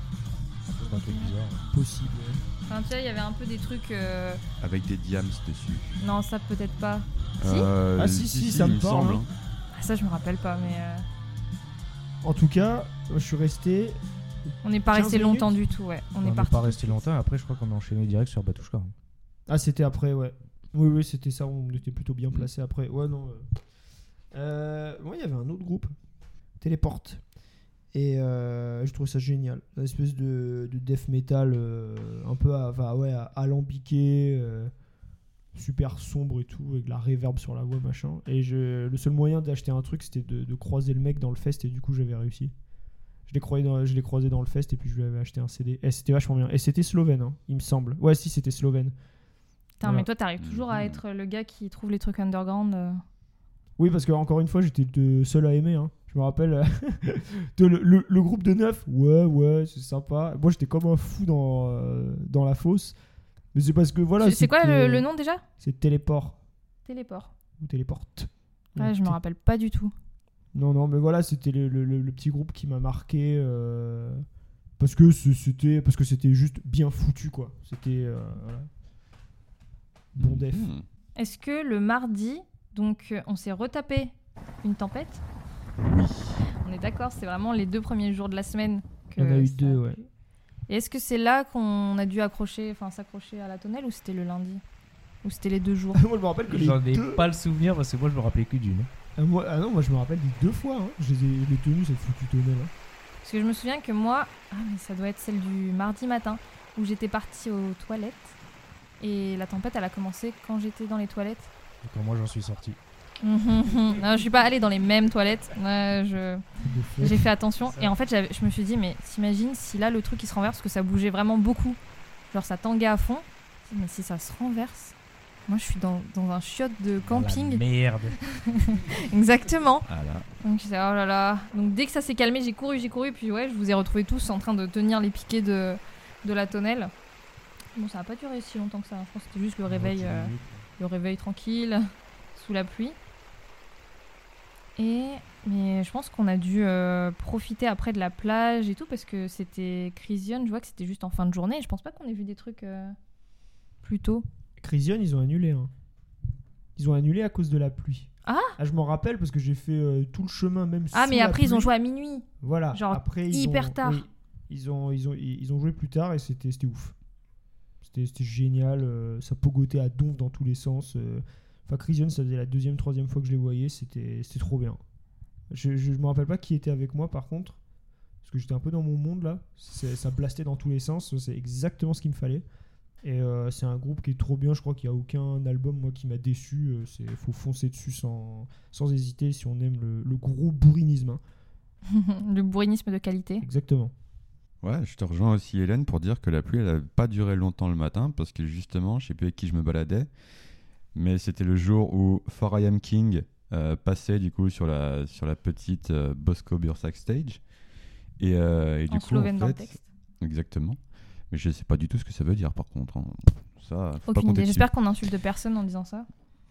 C'est un truc bizarre. possible. ouais. Enfin, tu vois, il y avait un peu des trucs. euh, Avec des diams dessus. Non, ça peut-être pas. Si Euh, Ah, si, si, ça il me parle, hein. hein. Ah, ça, je me rappelle pas, mais euh, En tout cas, euh, je suis resté. on n'est pas 15 resté minutes longtemps du tout, ouais. On On est n'est parti. pas resté longtemps. Après, je crois qu'on a enchaîné direct sur Batushka. hein. Ah, c'était après, ouais. Oui, oui, c'était ça. On était plutôt bien placé après. Ouais, non. euh. Euh, moi, il y avait un autre groupe, Téléporte. Et euh, je trouve ça génial. Une espèce de, de death metal euh, un peu à, enfin, ouais, à- alambiqué, euh, super sombre et tout, avec de la réverb sur la voix, machin. Et je, le seul moyen d'acheter un truc, c'était de, de croiser le mec dans le fest, et du coup, j'avais réussi. Je l'ai croisé, dans- je l'ai croisé dans le fest, et puis je lui avais acheté un CD. Et c'était vachement bien. Et c'était slovène, hein, il me semble. Ouais, si, c'était slovène. Putain, mais toi, t'arrives Mhm. toujours à être le gars qui trouve les trucs underground. euh. Oui, parce que encore une fois, j'étais le seul à aimer. hein. Je me rappelle euh, de le, le- le groupe de neuf. Ouais, ouais, c'est sympa. Moi, j'étais comme un fou dans, euh, dans la fosse. Mais c'est parce que voilà. C'est- c'est quoi le, c'était- le nom déjà C'est téléport Téléport. ou téléporte. Ouais, je me rappelle pas du tout. Non, non, mais voilà, c'était le, le- le- le petit groupe qui m'a marqué euh, parce que ce- c'était parce que c'était juste bien foutu quoi. C'était euh, voilà. bon def. Mhm. Est-ce que le mardi, donc euh, on s'est retapé une tempête Oui. On est d'accord, c'est vraiment les deux premiers jours de la semaine. Que Il y en a eu ça deux, ouais. plu. Et est-ce que c'est là qu'on a dû accrocher, enfin s'accrocher à la tonnelle ou c'était le lundi Ou c'était les deux jours moi je me rappelle que les J'en ai deux- pas le souvenir parce que moi je me rappelais que d'une. Ah, moi- ah non, moi je me rappelle des deux fois. hein. Je les ai les tenues cette foutue tonnelle. hein. Parce que je me souviens que moi, ah mais ça doit être celle du mardi matin où j'étais partie aux toilettes et la tempête elle a commencé quand j'étais dans les toilettes. Quand moi j'en suis sorti. Mhm, mhm. non, je suis pas allée dans les mêmes toilettes. Ouais, je- De fait. J'ai fait attention Ça. et en fait j'avais- je me suis dit mais t'imagines si là le truc il se renverse parce que ça bougeait vraiment beaucoup. Genre ça tanguait à fond. Mais si ça se renverse, moi je suis dans, dans un chiotte de La camping. merde. Exactement. Ah là. Donc j'étais, oh là là. Donc dès que ça s'est calmé, j'ai couru, j'ai couru, puis ouais, je vous ai retrouvés tous en train de tenir les piquets de, de la tonnelle. Bon, ça n'a pas duré si longtemps que ça. hein. Je pense que c'était juste le réveil, euh, le réveil tranquille, sous la pluie. Et mais je pense qu'on a dû euh, profiter après de la plage et tout parce que c'était Crisione. Je vois que c'était juste en fin de journée. Je pense pas qu'on ait vu des trucs euh, plus tôt. Crision, ils ont annulé. hein. Ils ont annulé à cause de la pluie. Ah Je m'en rappelle parce que j'ai fait euh, tout le chemin même. Ah, sous mais la après ils ont pluie. joué à minuit. Voilà. genre, après, ils hyper ont- tard. oui, ils ont ils ont ils ils ont joué plus tard et c'était c'était ouf. C'était c'était génial. euh, ça pogotait à donf dans tous les sens. euh. Enfin, Crision, ça faisait la deuxième troisième fois que je les voyais. C'était c'était trop bien. Je je me rappelle pas qui était avec moi par contre. Parce que j'étais un peu dans mon monde là, C'est- ça blastait dans tous les sens, c'est exactement ce qu'il me fallait. Et euh, c'est un groupe qui est trop bien, je crois qu'il n'y a aucun album moi qui m'a déçu, Euh, c'est faut foncer dessus sans, sans hésiter si on aime le, le gros bourrinisme. hein. le bourrinisme de qualité. Exactement. Ouais, je te rejoins aussi, Hélène, pour dire que la pluie, elle n'a pas duré longtemps le matin, parce que justement, je sais plus avec qui je me baladais, mais c'était le jour où For I Am King euh, passait du coup sur la, sur la petite euh, Bosco Bursak stage. Et, euh, et du en coup, en slovène dans le fait- texte. Exactement. Mais je sais pas du tout ce que ça veut dire, par contre. hein. Ça, faut pas Aucune compter idée. dessus. J'espère qu'on insulte personne en disant ça.